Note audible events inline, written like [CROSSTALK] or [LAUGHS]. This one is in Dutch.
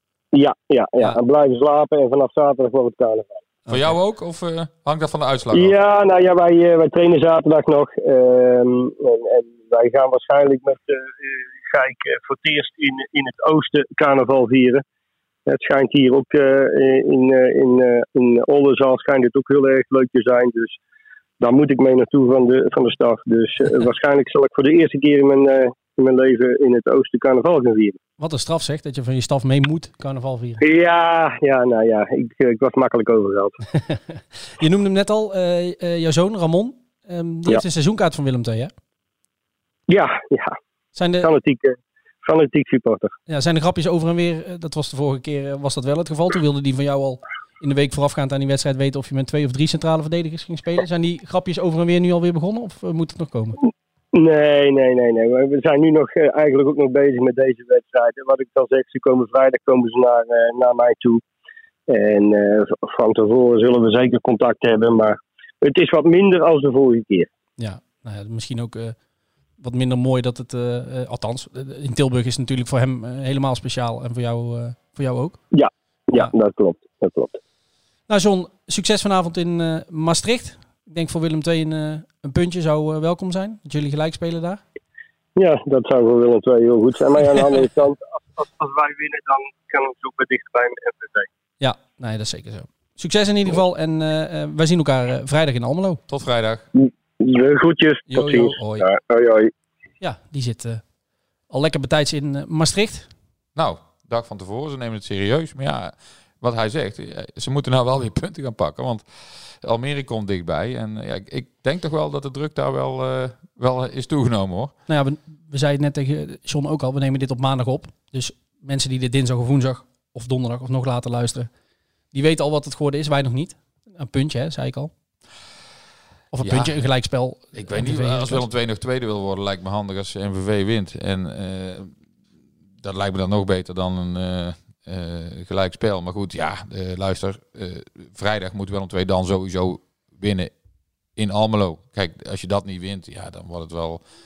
Ja, ja, ja, Ja. en blijven slapen en vanaf zaterdag wordt het carnaval. Voor jou ook? Of eh, hangt dat van de uitslag af? Ja, nou ja, wij, eh, wij trainen zaterdag nog. ehm, en, en wij gaan waarschijnlijk met Gijk eh, voor het eerst in, in het oosten carnaval vieren. Het schijnt hier ook eh, in, eh, in, eh, in Oldenzaal schijnt het ook heel erg leuk te zijn. Dus daar moet ik mee naartoe van de, van de staf. Dus eh, [LAUGHS] waarschijnlijk zal ik voor de eerste keer in mijn, eh, in mijn leven in het oosten carnaval gaan vieren. Wat een straf zegt dat je van je staf mee moet carnaval vieren. Ja, ja, nou ja, ik, eh, ik was makkelijk overgehaald. [LAUGHS] Je noemde hem net al, eh, jouw zoon Ramon. ehm, die Ja. heeft een seizoenkaart van Willem II, hè? Ja, ja, Zijn de, fanatiek, fanatiek supporter. ja, zijn de grapjes over en weer, dat was de vorige keer, was dat wel het geval. Toen wilde die van jou al in de week voorafgaand aan die wedstrijd weten of je met twee of drie centrale verdedigers ging spelen. Zijn die grapjes over en weer nu alweer begonnen of eh, moet het nog komen? Nee, nee, nee, nee. We zijn nu nog eh, eigenlijk ook nog bezig met deze wedstrijd. En wat ik al zeg, ze komen vrijdag komen ze naar, eh, naar mij toe. En van tevoren zullen we zeker contact hebben. Maar het is wat minder als de vorige keer. Ja, nou ja, misschien ook wat minder mooi dat het, althans, in Tilburg is het natuurlijk voor hem helemaal speciaal en voor jou, voor jou ook. Ja, Ja. dat klopt. Dat klopt. Nou John, succes vanavond in eh, Maastricht. Ik denk voor Willem II een, eh, een puntje zou eh, welkom zijn. Dat jullie gelijk spelen daar. Ja, dat zou voor Willem II heel goed zijn. Maar ja, aan de andere [LAUGHS] kant, als, wij winnen, dan kan het ook weer dichter bij MVV. Ja, nee, dat is zeker zo. Succes in ieder geval en eh, eh, wij zien elkaar vrijdag in Almelo. Tot vrijdag. De groetjes, tot ziens. hoi. Ja, hoi, hoi. Ja, die zit al lekker betijds in Maastricht. Nou, dag van tevoren, ze nemen het serieus. Maar ja, wat hij zegt, eh, ze moeten nou wel weer [LAUGHS] punten gaan pakken. Want Almere komt dichtbij. En eh, ja, ik, denk toch wel dat de druk daar wel, eh, wel is toegenomen hoor. Nou ja, we, we zeiden het net tegen John ook al, we nemen dit op maandag op. Dus mensen die dit dinsdag of woensdag of donderdag of nog later luisteren, die weten al wat het geworden is, wij nog niet. Een puntje, hè, zei ik al. Of een Ja. puntje, een gelijkspel. Ik weet niet, als Willem II nog tweede wil worden, lijkt me handig als MVV wint. En dat lijkt me dan nog beter dan een eh, gelijkspel. Maar goed, ja, eh, luister, eh, vrijdag moet Willem II dan sowieso winnen in Almelo. Kijk, als je dat niet wint, ja, dan wordt het wel